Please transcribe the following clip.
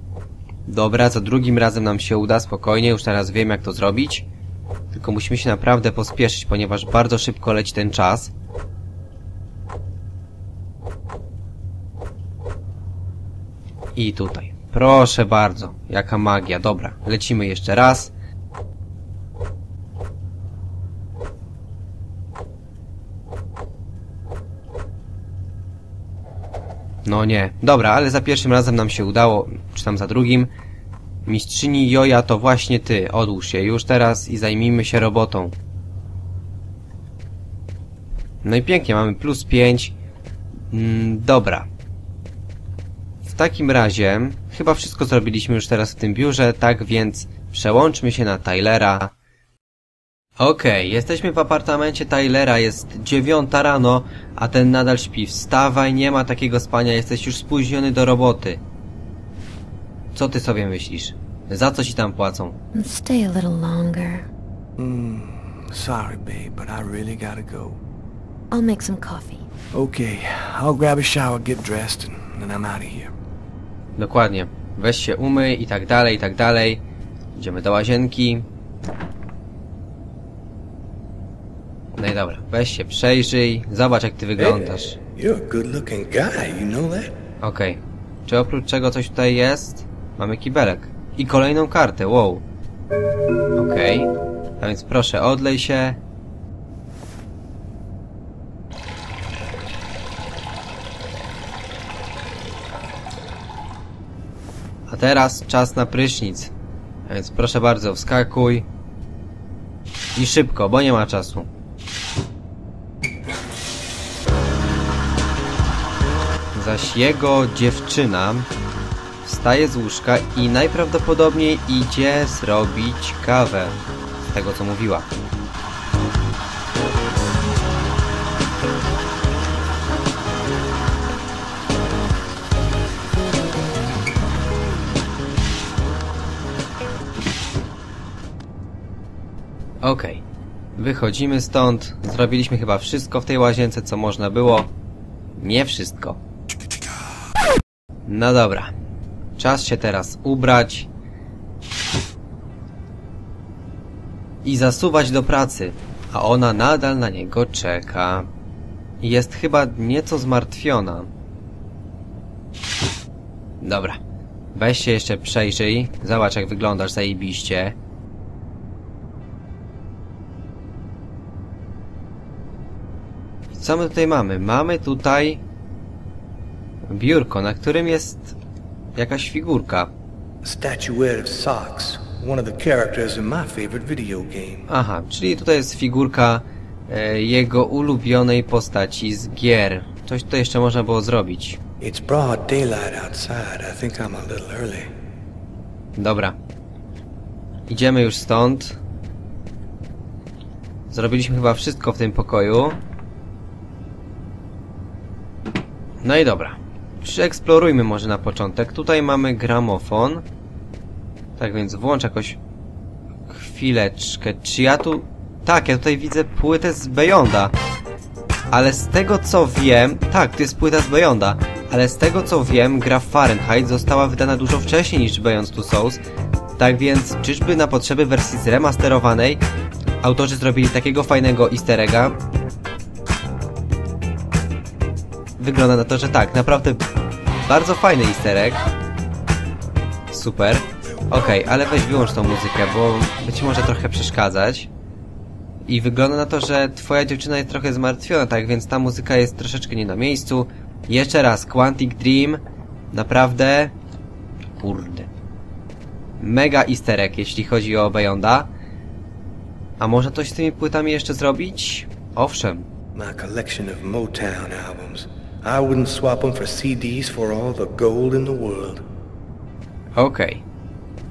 Dobra, za drugim razem nam się uda, spokojnie, już teraz wiem jak to zrobić. Tylko musimy się naprawdę pospieszyć, ponieważ bardzo szybko leci ten czas. I tutaj. Proszę bardzo. Jaka magia. Dobra, lecimy jeszcze raz. No nie. Dobra, ale za pierwszym razem nam się udało, czy tam za drugim. Mistrzyni Joja to właśnie ty. Odłóż się już teraz i zajmijmy się robotą. No i pięknie, mamy plus 5. Mm, dobra. W takim razie, chyba wszystko zrobiliśmy już teraz w tym biurze, tak więc przełączmy się na Tylera. Okej, jesteśmy w apartamencie Tylera, jest dziewiąta rano, a ten nadal śpi. Wstawaj, nie ma takiego spania, jesteś już spóźniony do roboty. Co ty sobie myślisz? Za co ci tam płacą? Stay a little longer. Sorry, babe, but I really gotta go. I'll make some coffee. Okay, I'll grab a shower, get dressed, and then I'm out of here. Dokładnie. Weź się umyj i tak dalej, i tak dalej. Idziemy do łazienki. No i dobra, weź się przejrzyj, zobacz jak ty wyglądasz. You're a good-looking guy, you know that? Okej. Czy oprócz czego coś tutaj jest? Mamy kibelek. I kolejną kartę, wow. Okej. A więc proszę, odlej się. A teraz czas na prysznic. A więc proszę bardzo, wskakuj. I szybko, bo nie ma czasu. Zaś jego dziewczyna wstaje z łóżka i najprawdopodobniej idzie zrobić kawę. Z tego co mówiła. Okej. Wychodzimy stąd. Zrobiliśmy chyba wszystko w tej łazience, co można było. Nie wszystko. No dobra. Czas się teraz ubrać. I zasuwać do pracy. A ona nadal na niego czeka. Jest chyba nieco zmartwiona. Dobra. Weź się jeszcze przejrzyj. Zobacz jak wyglądasz zajebiście. Co my tutaj mamy? Mamy tutaj biurko, na którym jest jakaś figurka. Statuette of Socks, one of the characters in my favorite video game. Aha, czyli tutaj jest figurka e, jego ulubionej postaci z gier. Coś tutaj jeszcze można było zrobić. It's broad daylight outside. I think I'm a little early. Dobra. Idziemy już stąd. Zrobiliśmy chyba wszystko w tym pokoju. No i dobra. Przeeksplorujmy może na początek. Tutaj mamy gramofon. Tak więc włącz jakoś... Chwileczkę. Czy ja tu... Tak, ja tutaj widzę płytę z Beyonda. Ale z tego co wiem... Tak, to jest płyta z Beyonda. Ale z tego co wiem, gra Fahrenheit została wydana dużo wcześniej niż Beyond Two Souls. Tak więc, czyżby na potrzeby wersji zremasterowanej autorzy zrobili takiego fajnego easter egga? Wygląda na to, że tak, naprawdę bardzo fajny easter. Super. Okej, ale weź wyłącz tą muzykę, bo być może trochę przeszkadzać. I wygląda na to, że twoja dziewczyna jest trochę zmartwiona, tak więc ta muzyka jest troszeczkę nie na miejscu. Jeszcze raz, Quantic Dream. Naprawdę... Kurde. Mega easter jeśli chodzi o Beyonda. A można coś z tymi płytami jeszcze zrobić? Owszem. My collection of Motown albums. I wouldn't swap them for CDs for all the gold in the world. Okej.